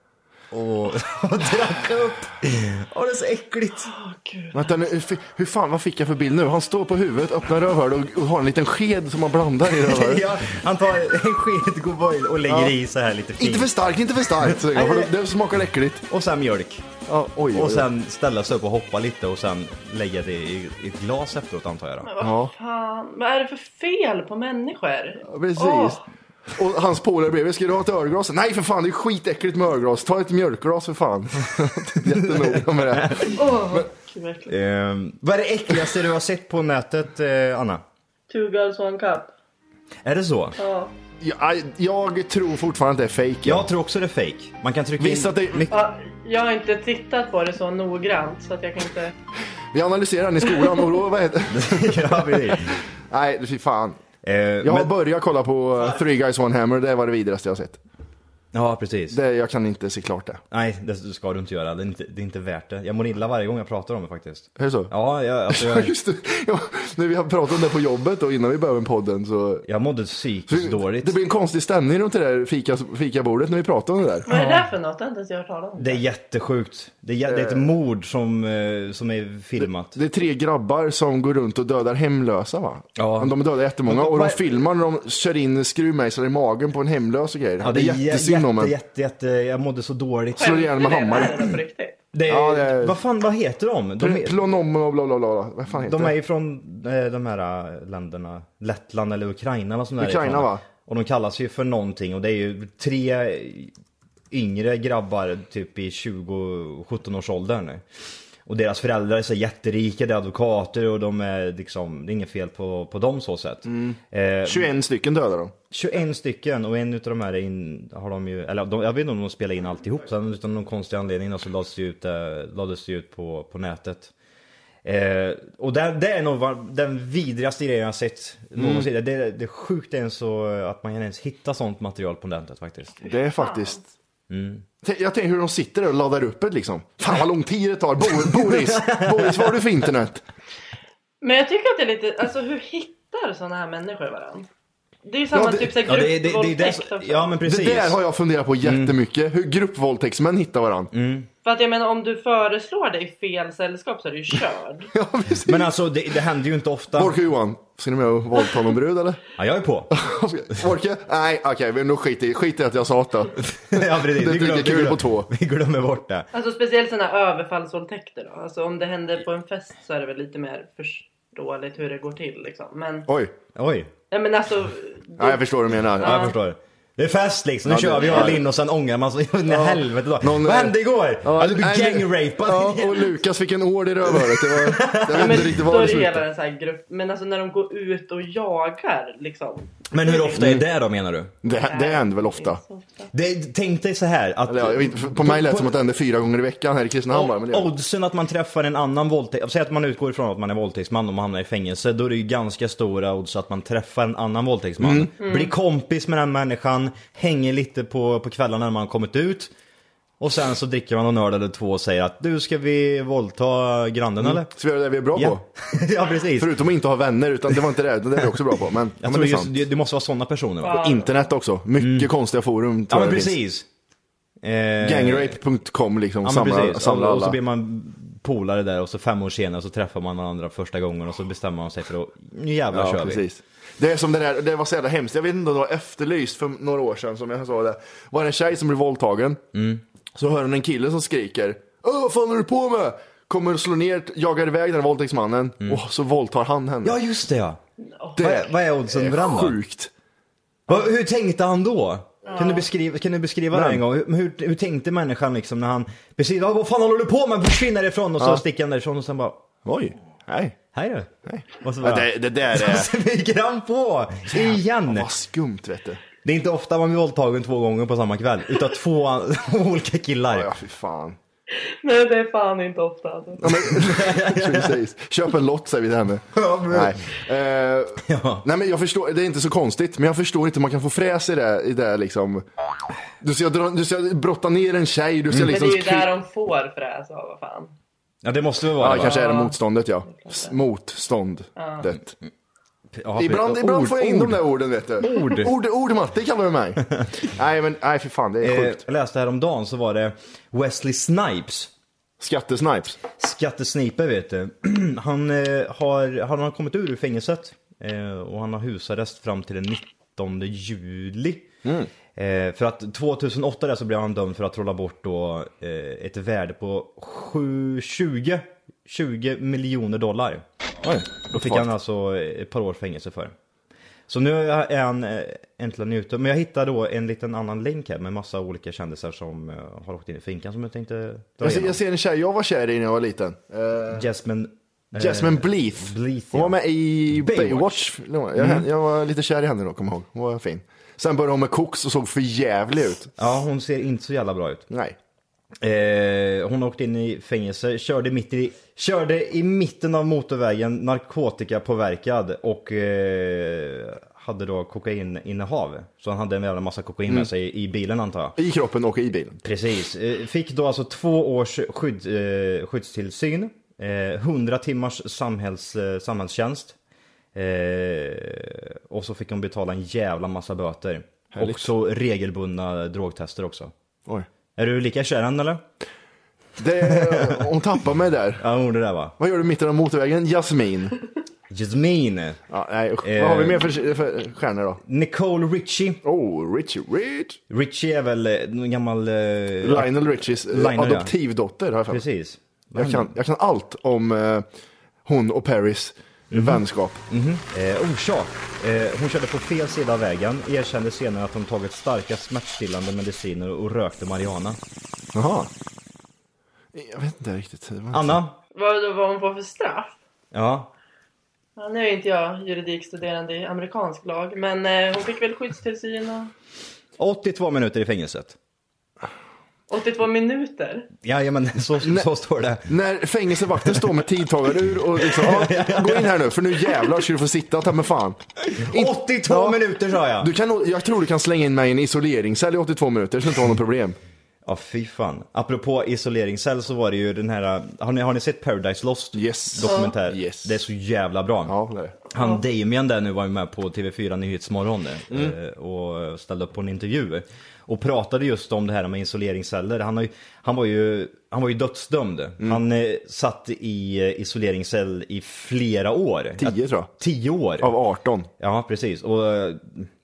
Och, och drack upp. Åh, det är så äckligt. Vänta, nu, hur, fi- hur fan, vad fick jag för bild nu? Han står på huvudet, öppnar rövhålet och, och har en liten sked som han blandar i rövhålet. Ja, han tar en sked O'boy och lägger i så här lite Inte för fint. starkt, inte för starkt. säger jag, För det, det smakar äckligt. Och sen mjölk. Ja, oj, oj, oj. Och sen ställa sig upp och hoppa lite och sen lägga det i i ett glas efteråt antar jag då. Ja, Fan, vad är det för fel på människor? precis. Åh, Och hans polare bredvid, ska du ha ett ölglas? Nej för fan, det är skitäckligt med ölglas. Ta ett mjölkglas för fan. Jättenoga med det. åh, gud, verkligen. Ehm, vad är det äckligaste du har sett på nätet eh, Anna? Two girls one cup. Är det så? Ja. Jag, jag tror fortfarande att det är fake. Jag tror också det är fake. Man kan trycka Visst in... att det- mycket- Ja, Jag har inte tittat på det så noggrant så att jag kan inte... Vi analyserar den i skolan och då, vad heter ja, precis. Nej, fy fan. Eh, Jag har men... börjat kolla på eh, Three Guys One Hammer, det var det vidrigaste jag har sett. ja, precis. Det, jag kan inte se klart det. Nej, det ska du inte göra. Det är inte, det är inte värt det. Jag mår illa varje gång jag pratar om det faktiskt. Är det så? Ja, jag, alltså, Ja, jag, just det. Ja, när vi har pratat om det på jobbet och innan vi började med podden så... jag mådde psykiskt dåligt. Det blir en konstig stämning runt det där fika, fikabordet när vi pratar om det där. Vad är det där för något? Det har inte ens jag hört talas om. Det är jättesjukt. Det är, jä- det är ett mord som, eh, som är filmat. Det är tre grabbar som går runt och dödar hemlösa va? Ja. De dödar jättemånga och de Vad- filmar när de kör in skruvmejslar i magen på en hemlös och grejer. Ja, det är jä- jättesynd om jätte, en. jätte, jätte, Jag mådde så dåligt. Slår ihjäl med Skämtar ni? hammare. Det här är på riktigt. Det är, Ja, det är- Vad fan, vad heter de? De, är- Plonom och bla bla bla. bla. Vad fan heter de det? är ifrån eh, de här eh, länderna, Lettland eller Ukraina eller sånt där Ukraina, ifrån. va? Och de kallas ju för någonting och det är ju tre yngre grabbar typ i 20-17 års åldern. Och deras föräldrar är så jätterika, de är advokater och de är liksom, det är inget fel på, på dem så sett. Mm. Eh, 21 stycken dödar de. 21 stycken och en utav de här är in, har de ju, eller de, jag vet inte om de spelar in alltihop sen utan någon konstig anledning då, så lades det ju ut, eh, lades det ut på, på nätet. Eh, och det, det är nog va- den vidrigaste grejen jag har sett någonsin. Mm. Det, det är sjukt ens så att man ens hittar sånt material på nätet faktiskt. Det är faktiskt... Mm. Tänk- Jag tänker hur de sitter där och laddar upp det liksom. Fan vad lång tid det tar. Bo- Boris, Boris, vad har du för internet? Men jag tycker att det är lite, alltså hur hittar sådana här människor varandra? Det är ju samma Ja, det- typ såhär Ja, det, det, det, det, gruppvåldtäkt det, också. ja men precis. Mm. Det där har jag funderat på jättemycket. Hur gruppvåldtäktsmän hittar varandra. För att jag menar om du föreslår dig fel sällskap så är du ju körd. Ja, precis. Men alltså det, det händer ju inte ofta. Orke Johan, ska ni med och våldta någon brud eller? Ja, jag är på. Orke? Nej, okej, men då skit i, skit i att jag sa det. ja, precis. Det Vi dyker kul glömmer- vi glömmer- på två. Vi glömmer bort det. Alltså speciellt sådana här överfallsvåldtäkter då. Alltså om det händer på en fest så är det väl lite mer förståeligt hur det går till liksom. Men, Oj, Oj, ja, men alltså. ja, jag förstår vad du menar. ja, jag förstår. Det är fest liksom, nu Ja, kör det- vi all in och sen ångrar man sig. Nej helvete då. Någon- eh, Vad hände igår? Ja, du blev nej, men- gangrapad. Ja, och Lukas fick en ord i rövhålet. Det var, jag Ja, vet men inte riktigt då var är det det hela slutade. den så här grupp. Men alltså när de går ut och jagar liksom. Men hur ofta är Mm. det då menar du? Det, det händer väl ofta. Det, tänk dig så här att... Eller, ja, jag vet, inte, för- på mig lät det som att det hände fyra gånger i veckan här i Kristinehamn. bara, Men det, Oddsen att man träffar en annan våldtäkt, säg att man utgår ifrån att man är våldtäktsman och man hamnar i fängelse, då är det ju ganska stora odds att man träffar en annan våldtäktsman. Mm. Blir kompis med den människan, hänger lite på, på kvällarna när man har kommit ut. Och sen så dricker man någon öl eller två och säger att du ska vi våldta grannen eller? så vi gör det vi är bra Ja. på. ja precis. Mm. Förutom att inte ha vänner, utan det var inte det. utan Det är vi också bra på. Men, ja, Jag men tror det är just, sant. det, det måste vara sådana personer va? Internet också. Mycket konstiga forum. Mm. Ja tror men jag det finns. precis. Eh, Gangrape.com liksom. Ja, men samlar, precis. samlar och, och alla. så blir man polare där och så fem år senare så träffar man varandra första gången och så bestämmer man sig för att nu jävlar Ja, kör vi. precis. Det är som det där, det var så jävla hemskt. Jag vet inte om det var efterlyst för några år sedan som jag sa det. Var det en tjej som blev våldtagen. Mm. Så hör hon en kille som skriker. Åh, vad fan är du på med? Kommer och slår ner, jagar iväg den våldtäktsmannen. Mm. Och så våldtar han henne. Ja just det ja! det Vad är, vad är oddsen för den är då? sjukt. Vad- Hur tänkte han då? Kan du beskriva, kan du beskriva det Men- en gång? Hur, hur, hur tänkte människan liksom när han precis, "Ja, vad fan håller du på med? Försvinn därifrån! Och så sticker han därifrån och sen bara, Oj. Nej. hej du! Och så Ja, bara, det, det där och är... så viker han på! Igen! Vad skumt vet du. Det är inte ofta man blir våldtagen två gånger på samma kväll, utav två an- olika killar. Ja, fy fan. Nej det är fan inte ofta alltså. Ja, men, precis. Köp en lott säger vi det här med. Nej. Eh, nej men jag förstår, det är inte så konstigt, men jag förstår inte hur man kan få fräs i det, i det liksom. Du ska, dra, du ska brotta ner en tjej, du ska Mm. Men det liksom... är ju där kli- de får fräs av, vad fan. Ja det måste väl vara Ja, det, va? kanske är det motståndet ja. S- Motståndet. Ja, Ibland, ord- ibland får jag in de ord. där orden vet du. Ord. Ord, ord Matti kallar du mig. nej men, nej för fan det är Eh, sjukt. jag läste häromdagen så var det Wesley Snipes, Skattesnipes. skattesnipe vet du. Han, eh, har, han har kommit ur fängelset eh, och han har husarrest fram till den 19 juli. Mm. Eh, för att 2008 där så blev han dömd för att trolla bort då, eh, ett värde på 7, 20, 20 miljoner dollar. Oj, Då fick han alltså ett par års fängelse för. Så nu är han eh, äntligen ute. Men jag hittade då en liten annan länk här med massa olika kändisar som eh, har åkt in i finkan som jag tänkte dra jag, ser, igenom. jag ser en tjej jag var kär i när jag var liten. Eh, Jasmine... eh, Jasmine Bleeth. Bleeth, Hon ja. var med i Baywatch. Mm. Baywatch. Jag, jag var lite kär i henne då, kommer jag ihåg. Hon var fin. Sen började hon med koks och såg för jävlig ut. Ja, hon ser inte så jävla bra ut. Nej. Eh, hon har åkt in i fängelse, körde, mitt i, körde i mitten av motorvägen narkotikapåverkad och eh, hade då kokaininnehav. Så han hade en jävla massa kokain med sig i, i bilen antar jag. I kroppen och i bilen. Precis. Eh, Fick då alltså två års skydd, eh, skyddstillsyn, eh, 100 timmars samhälls, eh, samhällstjänst. Eh, och så fick hon betala en jävla massa böter. Och så regelbundna drogtester också. Oj. Är du lika kär i henne, eller? Det, hon tappar mig där. Ja, hon gjorde det va? Vad gör du mitt i den motorvägen? Jasmin. Jasmine. Ja, nej, usch. Eh. Vad har vi mer för, för stjärnor då? Nicole Richie. Oh, Richie Rich. Richie är väl eh, någon gammal... eh, Lionel Richies eh, Lionel, ja. adoptivdotter har jag för mig. Precis. jag kan, jag kan allt om eh, hon och Paris Mhm. vänskap. Eh, orsak. Eh, hon körde på fel sida av vägen, erkände senare att hon tagit starka smärtstillande mediciner och rökte marijuana. Jaha. Jag vet inte riktigt. Det var inte- Anna? Vad, vad hon får för straff? Ja. Ja, nu är inte jag juridikstuderande i amerikansk lag, men eh, hon fick väl skyddstillsyn och... 82 minuter i fängelset. 82 minuter. Jajamän, så, så står det. När fängelsevakten står med tidtagare ur och liksom, ja, gå in här nu för nu jävlar ska du få sitta, ta mig fan. In- 82 Ja. minuter sa jag! Du kan, nog- jag tror du kan slänga in mig i en isoleringscell i 82 minuter, det ska inte vara något problem. Ja, fy fan. Apropå isoleringscell så var det ju den här, har ni, har ni sett Paradise Lost? Yes. Dokumentär. Ja. Yes. Det är så jävla bra. Ja, det är det. Han Damien där nu var ju med på TV4 Nyhetsmorgon nu, Mm. eh, och ställde upp på en intervju. eh, Och pratade just om det här med isoleringsceller. Han, har ju, han, var, ju, han var ju dödsdömd. Mm. Han eh, satt i eh, isoleringscell i flera år. Tio, tror jag. Tio år. Av 18. Ja, precis. Och, eh,